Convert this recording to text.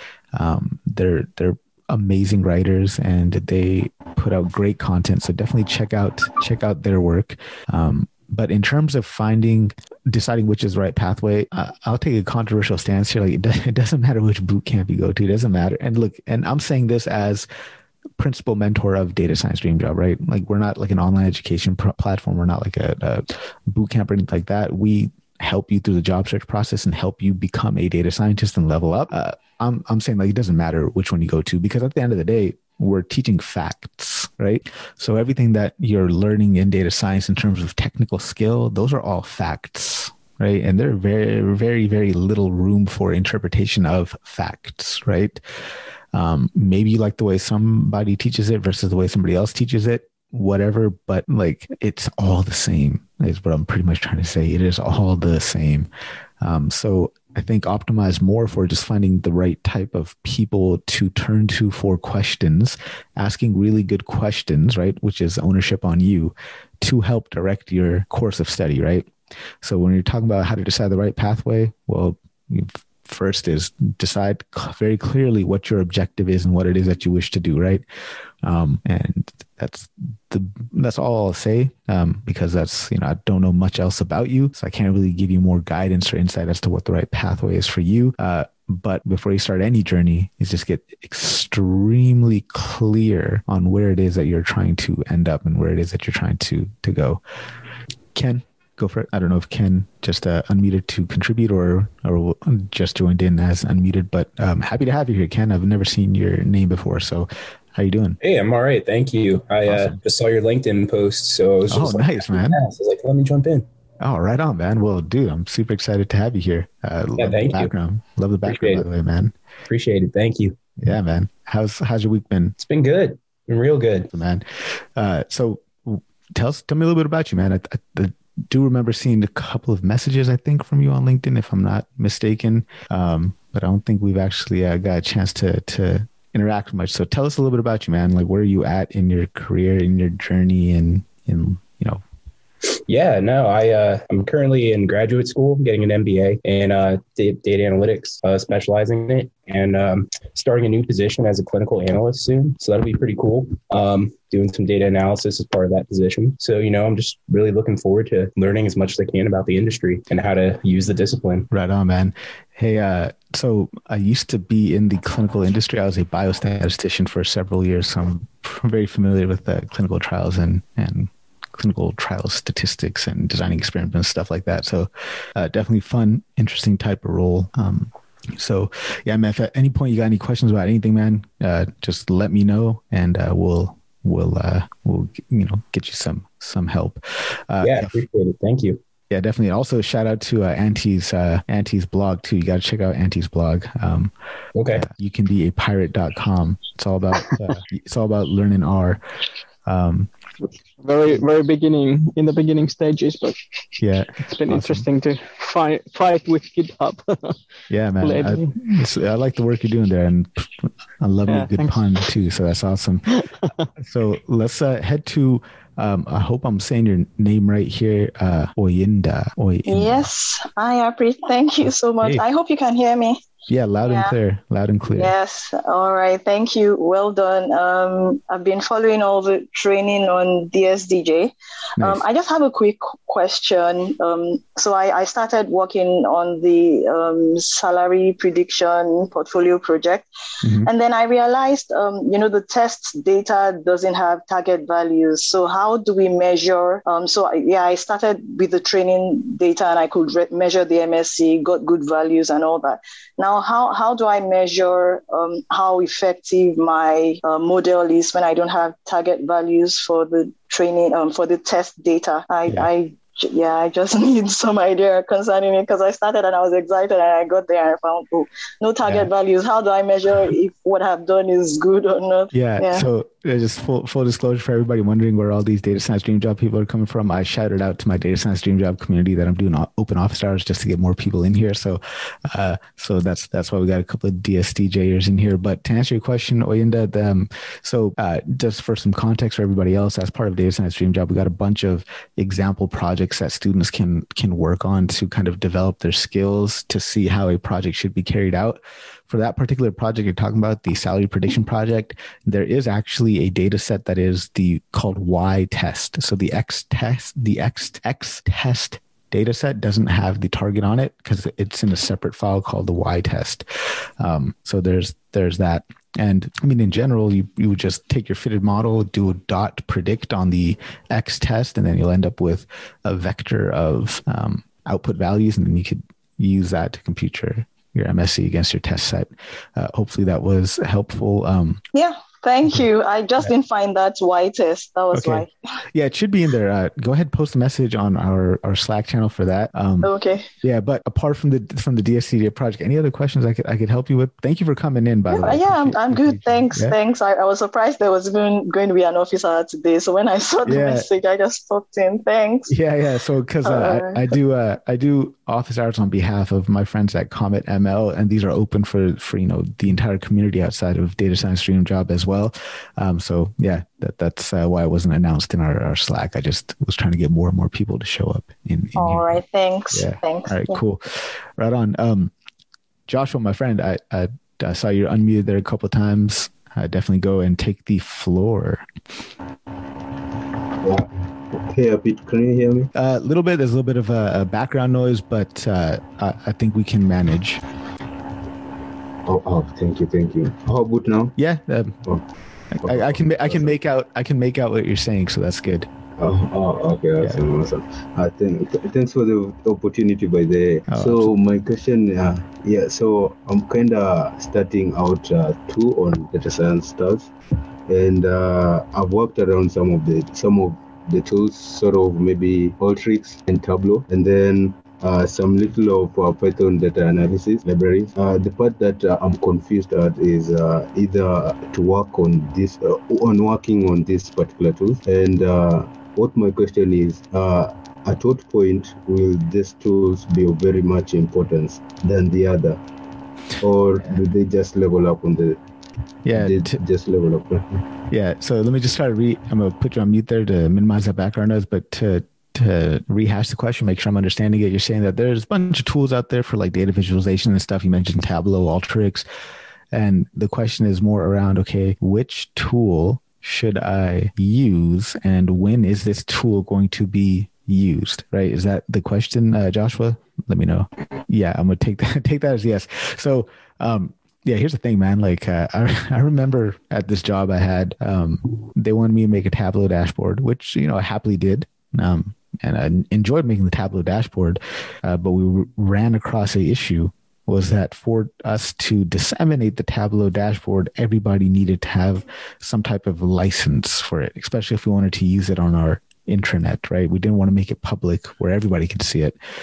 Um, they're they're amazing writers and they put out great content. So definitely check out check out their work. Um, but in terms of finding deciding which is the right pathway uh, i'll take a controversial stance here. Like it, it doesn't matter which boot camp you go to. It doesn't matter. And look and i'm saying this as principal mentor of data science dream job right? Like we're not like an online education pr- platform. We're not like a, a boot camp or anything like that. We help you through the job search process and help you become a data scientist and level up. Uh, I'm, I'm saying like it doesn't matter which one you go to because at the end of the day, we're teaching facts, right? So everything that you're learning in data science in terms of technical skill, those are all facts, right? And there's very, very, very little room for interpretation of facts, right? Um, maybe you like the way somebody teaches it versus the way somebody else teaches it whatever, but like it's all the same, is what I'm pretty much trying to say. It is all the same. Um, so I think optimize more for just finding the right type of people to turn to for questions, asking really good questions, right? Which is ownership on you to help direct your course of study, right? So when you're talking about how to decide the right pathway, well, first is decide very clearly what your objective is and what it is that you wish to do, right? Um, and that's the that's all I'll say um, because that's you know I don't know much else about you, so I can't really give you more guidance or insight as to what the right pathway is for you. Uh, but before you start any journey, is just get extremely clear on where it is that you're trying to end up and where it is that you're trying to to go. Ken, go for it. I don't know if Ken just uh, unmuted to contribute or or just joined in as unmuted, but um, happy to have you here, Ken. I've never seen your name before, so how you doing? Hey, I'm all right. Thank you. I uh, awesome. uh, just saw your LinkedIn post, so I was oh, like, nice, man. I was like, let me jump in. Oh, right on, man. Well, dude, I'm super excited to have you here. Uh, yeah, love thank the background. You. Love the background, by the way, man. Appreciate it. Thank you. Yeah, man. How's how's your week been? It's been good. Been real good, man. Uh, so, tell us, tell me a little bit about you, man. I, I, I, do remember seeing a couple of messages, I think, from you on LinkedIn, if I'm not mistaken. Um, but I don't think we've actually uh, got a chance to to interact much. So tell us a little bit about you, man. Like where are you at in your career, in your journey, and in know yeah, no, I uh, I'm currently in graduate school, getting an MBA in uh, data, analytics, uh, specializing in it, and um, starting a new position as a clinical analyst soon. So that'll be pretty cool. Um, doing some data analysis as part of that position. So you know, I'm just really looking forward to learning as much as I can about the industry and how to use the discipline. Right on, man. Hey, uh, so I used to be in the clinical industry. I was a biostatistician for several years, so I'm very familiar with the clinical trials and and clinical trial statistics and designing experiments stuff like that. So uh, definitely fun, interesting type of role. Um, so yeah, man, if at any point you got any questions about anything, man, uh, just let me know and uh, we'll we'll uh, we'll you know get you some some help. Uh, yeah, appreciate it. Thank you. Yeah, definitely. Also, shout out to uh, Antti's uh, Antti's blog too. You got to check out Antti's blog. Um, okay. Uh, you can be a pirate.com. It's all about uh, it's all about learning R. Um, very very beginning in the beginning stages, but yeah, it's been awesome. interesting to fight fight with GitHub. yeah, man, I, I, like the work you're doing there, and I love yeah, a good thanks. pun too. So that's awesome. so let's uh, head to. Um, I hope I'm saying your name right here, uh, Oyinda. Oyinda. Yes, I appreciate. Thank you so much. Hey. I hope you can hear me. Yeah, loud yeah. and clear. Loud and clear. Yes. All right. Thank you. Well done. Um, I've been following all the training on DSDJ. Nice. Um, I just have a quick question. Um, so I, I, started working on the um, salary prediction portfolio project, mm-hmm. and then I realized, um, you know, the test data doesn't have target values. So how do we measure? Um, so I, yeah, I started with the training data, and I could re- measure the MSE, got good values, and all that. Now now how, how do I measure um, how effective my uh, model is when I don't have target values for the training um, for the test data? I, yeah. I yeah, I just need some idea concerning it because I started and I was excited and I got there and I found oh, no target yeah. values. How do I measure if what I've done is good or not? Yeah. yeah. So just full full disclosure for everybody wondering where all these data science dream job people are coming from. I shouted out to my data science dream job community that I'm doing open office hours just to get more people in here. So, uh, so that's that's why we got a couple of DSDJers in here. But to answer your question, Oyinda, um, so uh, just for some context for everybody else, as part of data science dream job, we got a bunch of example projects that students can can work on to kind of develop their skills to see how a project should be carried out for that particular project you're talking about, the salary prediction project, there is actually a data set that is the called Y test. So the X test, the X X test data set doesn't have the target on it because it's in a separate file called the Y test. Um, so there's there's that. And I mean, in general, you, you would just take your fitted model, do a dot predict on the X test, and then you'll end up with a vector of um, output values, and then you could use that to compute your your MSE against your test set. Uh, hopefully that was helpful. Um, yeah, Thank you. I just didn't find that Y test. That was okay. why. yeah, it should be in there. Uh, go ahead, post a message on our, our Slack channel for that. Um, okay. Yeah, but apart from the from the DSCDA project, any other questions I could I could help you with? Thank you for coming in. By yeah, the way, yeah, I'm, I'm good. Thanks, yeah? thanks. I, I was surprised there was even going to be an officer today. So when I saw the yeah. message, I just popped in. Thanks. Yeah, yeah. So because uh, I, I do uh, I do office hours on behalf of my friends at Comet ML, and these are open for for you know the entire community outside of data science dream job as well. Um, so yeah, that that's uh, why it wasn't announced in our, our, Slack. I just was trying to get more and more people to show up. In, in All here. right, thanks. Yeah. Thanks. All right, yeah. cool. Right on. Um, Joshua, my friend, I, I, I saw you unmuted there a couple times. I definitely go and take the floor. Hey, a bit. Can you hear me? A uh, little bit. There's a little bit of a, a background noise, but uh, I, I, think we can manage. Oh, oh, thank you, thank you. How about now? Yeah. Um, oh. I, I, can I can make out I can make out what you're saying, so that's good. Oh, oh okay, awesome, yeah. awesome. Uh, thank, thanks for the opportunity, by the way. Oh, so absolutely. my question, uh, yeah, so I'm kind of starting out uh, too on data science stuff, and uh, I've worked around some of the some of the tools, sort of maybe Alteryx and Tableau, and then uh, some little of uh, Python data analysis libraries. Uh, the part that uh, I'm confused at is uh, either to work on this, uh, on working on this particular tool. And what my question is, at what point will these tools be of very much importance than the other? Or do they just level up on the yeah t- just level up yeah so let me just try to read i'm gonna put you on mute there to minimize that background noise but to to rehash the question, make sure I'm understanding it. You're saying that there's a bunch of tools out there for like data visualization and stuff. You mentioned Tableau, Alteryx. And the question is more around okay, which tool should I use and when is this tool going to be used? Right? Is that the question, uh, Joshua? Let me know. Yeah, I'm gonna take that take that as yes. So um yeah, here's the thing, man. Like, uh, I, I remember at this job I had, um, they wanted me to make a Tableau dashboard, which, you know, I happily did. Um, and I enjoyed making the Tableau dashboard, uh, but we ran across a issue was that for us to disseminate the Tableau dashboard, everybody needed to have some type of license for it, especially if we wanted to use it on our intranet, right? We didn't want to make it public where everybody could see it.